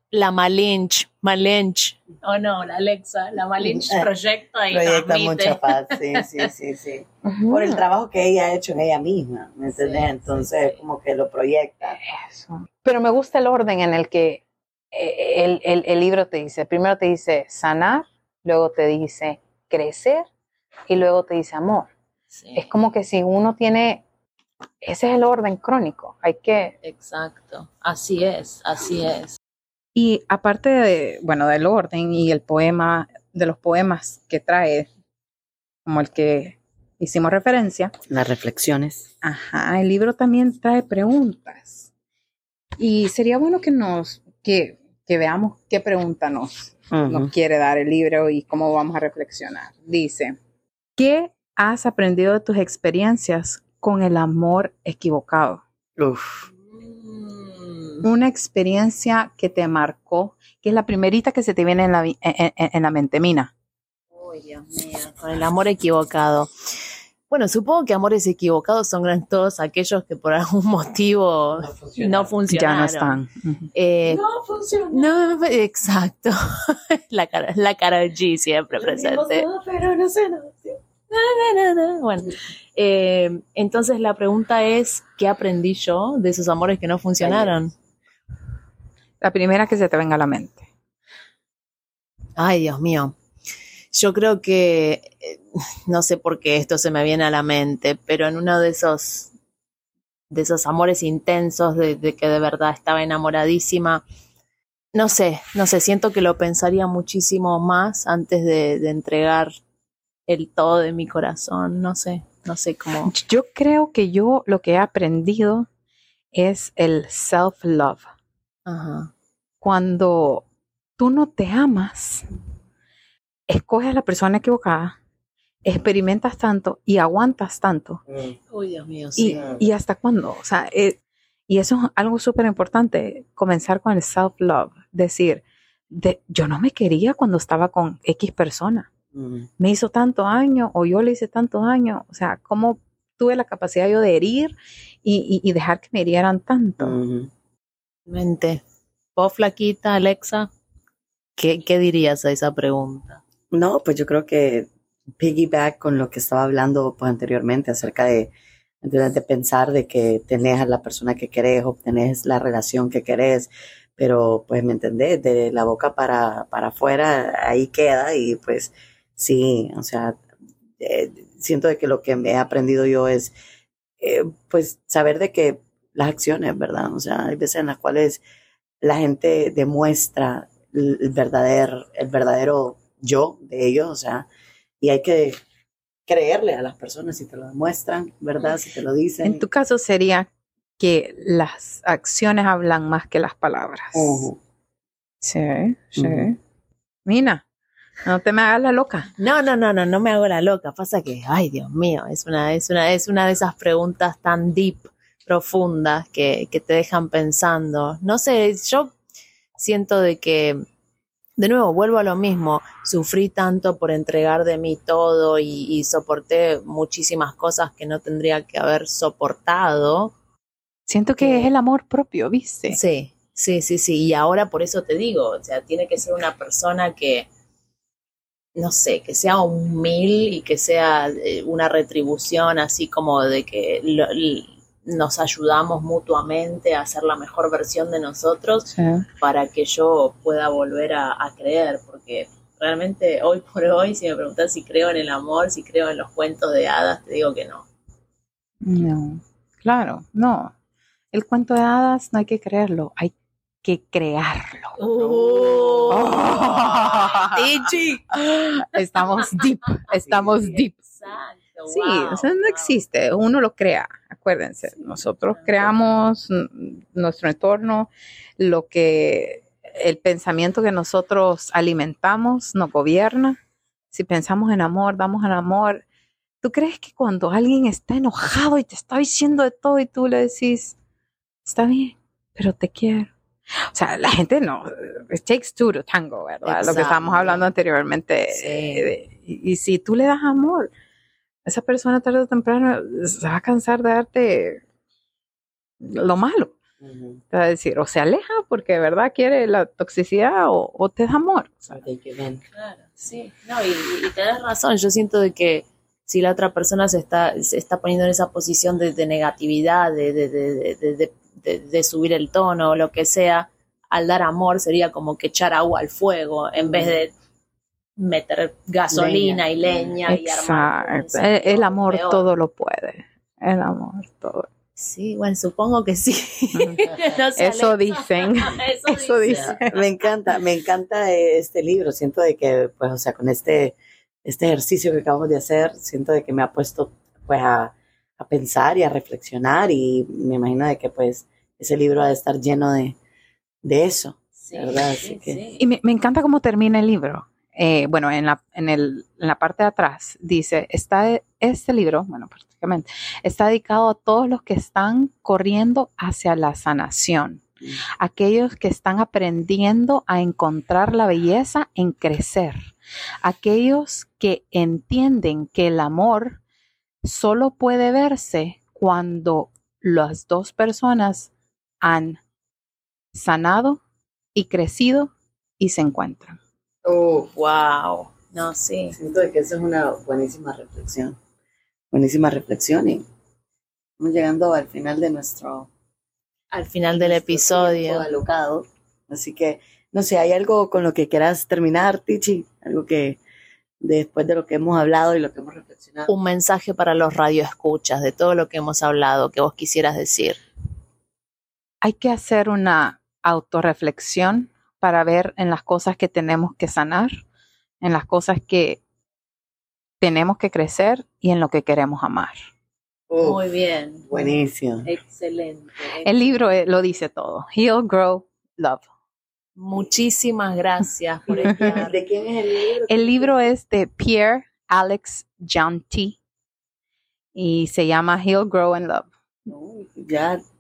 La Malinch, Malinch. Oh no, la Alexa, la Malinch Eh, proyecta y Proyecta transmite. mucha paz, sí, sí, sí, sí. Por el trabajo que ella ha hecho en ella misma, ¿me entiendes? Sí, Entonces, sí, sí. como que lo proyecta. Eso. Pero me gusta el orden en el que eh, el, el- el libro te dice, primero te dice sanar, luego te dice crecer y luego te dice amor. Sí, Es como que si uno tiene, ese es el orden crónico, hay que... exacto. Así es, así es. Y aparte de, bueno, del orden y el poema, de los poemas que trae, como el que hicimos referencia, Las reflexiones. Ajá, el libro también trae preguntas. Y sería bueno que nos, que, que veamos qué pregunta nos, nos quiere dar el libro y cómo vamos a reflexionar. Dice, ¿qué has aprendido de tus experiencias con el amor equivocado? Uf. Una experiencia que te marcó, que es la primerita que se te viene en la, en, en- en la mente, Mina. Uy, Dios mío, con el amor equivocado. Bueno, supongo que amores equivocados son gran- todos aquellos que por algún motivo no funcionaron. Ya no están. Eh, No funciona. no, exacto. la cara, la cara G siempre presente. Pero no no. Na. Bueno, eh, entonces la pregunta es, ¿qué aprendí yo de esos amores que no funcionaron? La primera que se te venga a la mente. Ay, Dios mío. Yo creo que, eh, no sé por qué esto se me viene a la mente, pero en uno de esos, de esos amores intensos de, de que de verdad estaba enamoradísima, no sé, no sé, siento que lo pensaría muchísimo más antes de, de entregar el todo de mi corazón, no sé, no sé cómo. Yo creo que yo lo que he aprendido es el self-love. Ajá. Cuando tú no te amas, escoges a la persona equivocada, experimentas tanto y aguantas tanto. Uy, Dios mío, ¿Y, sí. y hasta cuándo? O sea, eh, y eso es algo súper importante, comenzar con el self-love. Decir, de, yo no me quería cuando estaba con X persona. Mm. Me hizo tanto daño o yo le hice tanto daño. O sea, ¿cómo tuve la capacidad yo de herir y, y- y dejar que me hirieran tanto? Mente. Vos, flaquita, Alexa, ¿qué, ¿qué dirías a esa pregunta? No, pues yo creo que piggyback con lo que estaba hablando pues, anteriormente acerca de, de, pensar de que tenés a la persona que querés o tenés la relación que querés, pero pues me entendés, de la boca para, para afuera ahí queda y pues sí, o sea, eh, siento de que lo que me he aprendido yo es eh, pues saber de que las acciones, ¿verdad? O sea, hay veces en las cuales la gente demuestra el verdadero, el verdadero yo de ellos, o sea, y hay que creerle a las personas si te lo demuestran, ¿verdad? Si te lo dicen. En tu caso sería que las acciones hablan más que las palabras. Sí, sí. Mina, no te me hagas la loca. No, no, no, no, no me hago la loca. Pasa que, ay, Dios mío, es una, es una, es una de esas preguntas tan deep, profundas, que, que te dejan pensando. No sé, yo siento de que, de nuevo, vuelvo a lo mismo. Sufrí tanto por entregar de mí todo y, y soporté muchísimas cosas que no tendría que haber soportado. Siento que es el amor propio, ¿viste? Sí, sí, sí, sí. Y ahora por eso te digo, o sea, tiene que ser una persona que, no sé, que sea un mil y que sea eh, una retribución así como de que lo- nos ayudamos mutuamente a hacer la mejor versión de nosotros Sí. para que yo pueda volver a, a creer, porque realmente hoy por hoy, si me preguntas si creo en el amor, si creo en los cuentos de hadas, te digo que no. No, claro, no. El cuento de hadas no hay que creerlo, hay que crearlo. Oh. Tichi. Estamos deep, estamos deep. Exacto, Sí, wow, o sea, no wow. existe, uno lo crea, acuérdense, nosotros creamos nuestro entorno, lo que el pensamiento que nosotros alimentamos nos gobierna. Si pensamos en amor, damos en amor. ¿Tú crees que cuando alguien está enojado y te está diciendo de todo y tú le decís, está bien, pero te quiero? O sea, la gente no, it takes two to tango, ¿verdad? Lo que estábamos hablando anteriormente. Sí. eh, de- y, y si tú le das amor, esa persona tarde o temprano se va a cansar de darte lo malo. Te va a decir, o se aleja porque de verdad quiere la toxicidad o, o te da amor. O sea, Take it in. Claro, sí. No, y, y tenés razón, yo siento de que si la otra persona se está, se está poniendo en esa posición de, de negatividad, de, de, de, de, de- de- de subir el tono o lo que sea, al dar amor sería como que echar agua al fuego en vez de meter gasolina Leña. y leña y armar Exacto. El, el amor peor. todo lo puede. El amor todo. Sí, bueno, supongo que sí. No Eso dicen. Eso, Eso dicen. Me encanta, me encanta este libro. Siento de que, pues, o sea, con este, este ejercicio que acabamos de hacer, siento de que me ha puesto, pues, a, a pensar y a reflexionar y me imagino de que, pues, ese libro ha de estar lleno de, de eso. Sí, ¿Verdad? sí, Así que- sí. Y me, me encanta cómo termina el libro. Eh, bueno, en la, en, el, en la parte de atrás dice, está este libro, bueno, prácticamente, está dedicado a todos los que están corriendo hacia la sanación, aquellos que están aprendiendo a encontrar la belleza en crecer, aquellos que entienden que el amor solo puede verse cuando las dos personas han sanado y crecido y se encuentran. Oh, Wow. No, sí. siento que esa es una buenísima reflexión. Buenísima reflexión y estamos llegando al final de nuestro Al final del nuestro episodio. alocado. Así que, no sé, ¿hay algo con lo que quieras terminar, Tichi? Algo que después de lo que hemos hablado y lo que hemos reflexionado. un mensaje para los radioescuchas de todo lo que hemos hablado que vos quisieras decir. Hay que hacer una autorreflexión para ver en las cosas que tenemos que sanar, en las cosas que tenemos que crecer y en lo que queremos amar. Uf, Muy bien. Buenísimo. Excelente. El libro eh, lo dice todo. Heal, Grow, Love. Muchísimas gracias por estar. ¿De quién es el libro? El libro es de Pierre Alex Janty y se llama Heal, Grow and Love. Ya